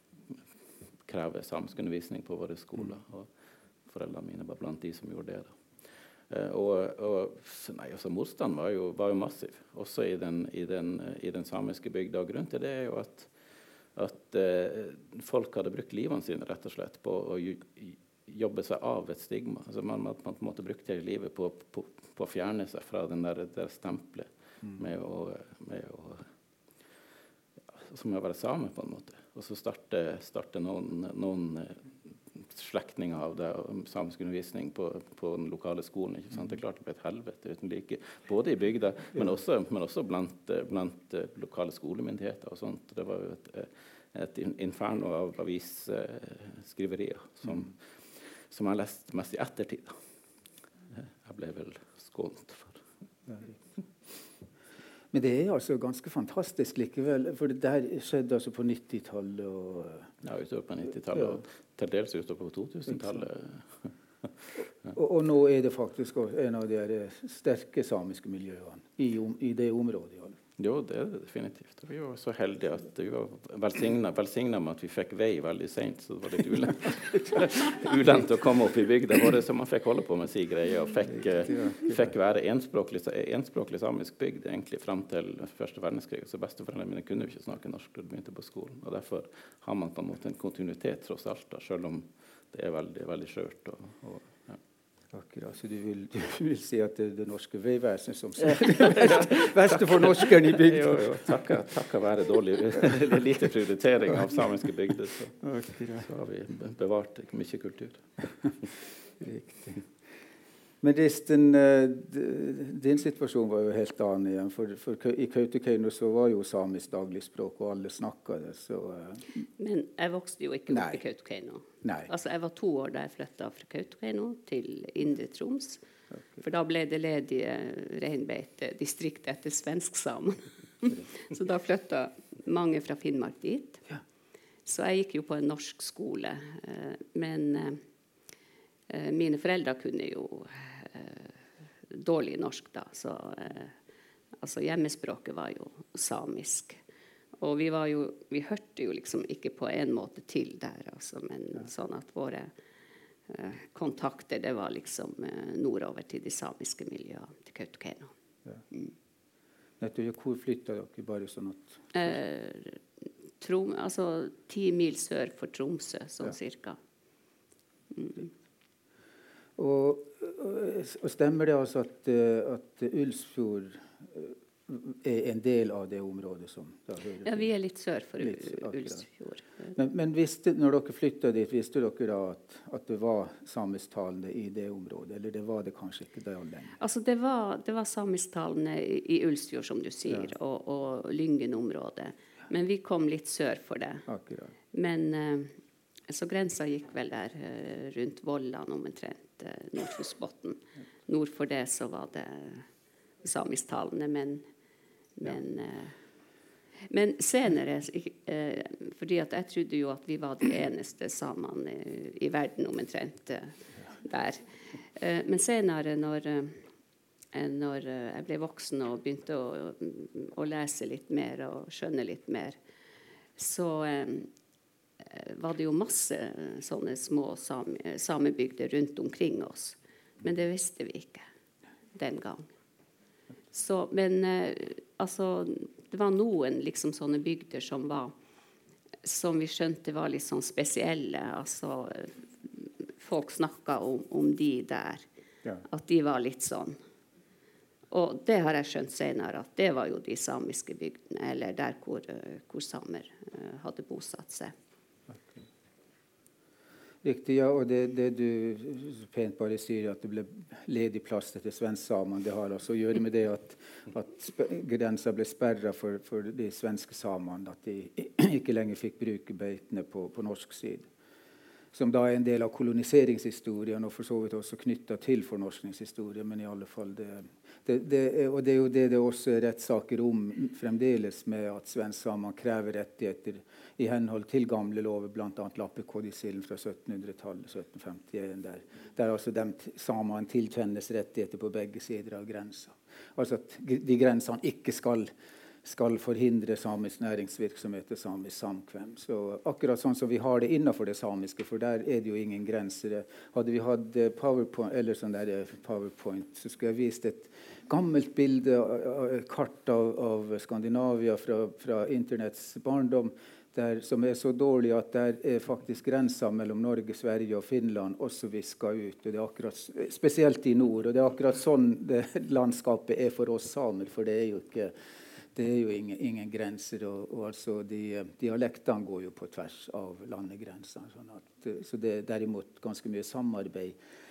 kreve samisk undervisning på våre skoler. Mm. Og foreldrene mine var blant de som gjorde det. da. Eh, og, og nei, altså Motstanden var jo, var jo, massiv, også i den, i, den, i den, samiske bygda. Grunnen til det er jo at, at eh, folk hadde brukt livene sine rett og slett på å jobbe seg av et stigma. Altså man, man, man måtte bruke hele livet på, på, på, å fjerne seg fra den der, der stempelet mm. med å, med å ja, Som å være same, på en måte. Og så starte, starte noen, noen slektninger av det, og samisk undervisning på, på, den lokale skolen. ikke sant? Det er klart det ble et helvete uten like. Både i bygda, men også, men også blant, blant, lokale skolemyndigheter. og sånt. Det var jo et, et inferno av avisskriverier som, som jeg har lest mest i ettertid. Jeg ble vel skånt for men det er altså ganske fantastisk likevel. For det der skjedde altså på 90-tallet og Ja, utover på 90-tallet og til dels utover på 2000-tallet. og, og, nå er det faktisk en av de sterke samiske miljøene i, i det området. Jo, det er det definitivt. Vi var så heldige at vi var velsigna med at vi fikk vei veldig seint, så det var litt ulendt, ulendt å komme opp i bygda vår, så man fikk holde på med si greie og fikk, fikk være enspråklig, enspråklig, samisk bygd egentlig fram til første verdenskrig. Så besteforeldrene mine kunne jo ikke snakke norsk da de begynte på skolen. og Derfor har man på en måte en kontinuitet tross alt, da, selv om det er veldig, veldig skjørt. og, og Akkurat, så du vil, du vil, si at det er det norske veivesenet som sier verste for norskeren i bygda? Jo, jo. Takket være dårlig lite prioritering av samiske bygder, så, så har vi bevart mye kultur. Riktig. Men Risten, eh, din situasjon var jo helt annen igjen. For, for I Kautokeino så var jo samisk dagligspråk, og alle snakka det. Så, uh... Men jeg vokste jo ikke opp i Kautokeino. Altså, jeg var to år da jeg flytta fra Kautokeino til Indre Troms. Okay. For da ble det ledige reinbeitedistrikt etter svensksamene. så da flytta mange fra Finnmark dit. Ja. Så jeg gikk jo på en norsk skole. Eh, men mine foreldre kunne jo dårlig norsk, da. Så eh, altså hjemmespråket var jo samisk. Og vi, var jo, vi hørte jo liksom ikke på en måte til der, altså, men ja. sånn at våre eh, kontakter, det var liksom eh, nordover til de samiske miljøene, til Kautokeino. Ja. Mm. Hvor flytta dere, bare sånn at eh, Trom, Altså ti mil sør for Tromsø, sånn ja. cirka. Mm. Og og stemmer det altså at, eh, at Ulsfjord eh, er en del av det området som da hører Ja, vi er litt sør for litt, Ulsfjord. Men, men visste, når dere flytta dit, visste dere da at, at, det var samisktalende i det området? Eller det var det kanskje ikke da lenger? Altså, det var, det var samisktalende i, i Ulsfjord, som du sier, ja. og, og Lyngen-området. Men vi kom litt sør for det. Akkurat. Men uh, så grensa gikk vel der rundt Vollan omtrent Nordkjosbotn. Nord for det så var det samisktalende, men, men, ja. Eh, men senere eh, fordi at jeg trodde jo at vi var de eneste samene i verden omtrent eh, der. Men senere, når, når jeg ble voksen og begynte å, å, lese litt mer og skjønne litt mer, så Eh, var det jo masse eh, sånne små same, samebygder rundt omkring oss. Men det visste vi ikke den gang. Så, men eh, altså Det var noen liksom sånne bygder som var Som vi skjønte var litt sånn spesielle. Altså Folk snakka om, om, de der. Ja. At de var litt sånn. Og det har jeg skjønt senere, at det var jo de samiske bygdene, eller der hvor, hvor samer hadde bosatt seg. Riktig, ja. Og det, det, du pent bare sier, at det ble ledig plass til svensksamene, det har altså å gjøre med det at, at grensa ble sperra for, for, de svenske samene. At de ikke lenger fikk bruke beitene på, på, norsk side. Som da er en del av koloniseringshistorien, og for så vidt også knytta til fornorskningshistorien. Men i alle fall det, det, det, og det er jo det det også er rettssaker om fremdeles, med at svensksamene krever rettigheter i henhold til gamle lover, bl.a. Lappekodisillen fra 1700-tallet. 1751, der, der altså de samene tilkjennes rettigheter på begge sider av grensa. Altså at de grensene ikke skal, skal forhindre samisk næringsvirksomhet og samisk samkvem. Så akkurat sånn som vi har det innenfor det samiske, for der er det jo ingen grenser. Hadde vi hatt PowerPoint, eller sånn der eh, PowerPoint, så skulle jeg vist et gammelt bilde, kart av, av Skandinavia fra, fra internetts barndom der, som er så dårlig at der er faktisk grensa mellom Norge, Sverige og Finland også viska ut. og det er akkurat, Spesielt i nord. og Det er akkurat sånn landskapet er for oss samer. For det er jo ikke det er jo ingen, ingen grenser. Og, og altså de, dialektene går jo på tvers av landegrensene. Sånn så det er derimot ganske mye samarbeid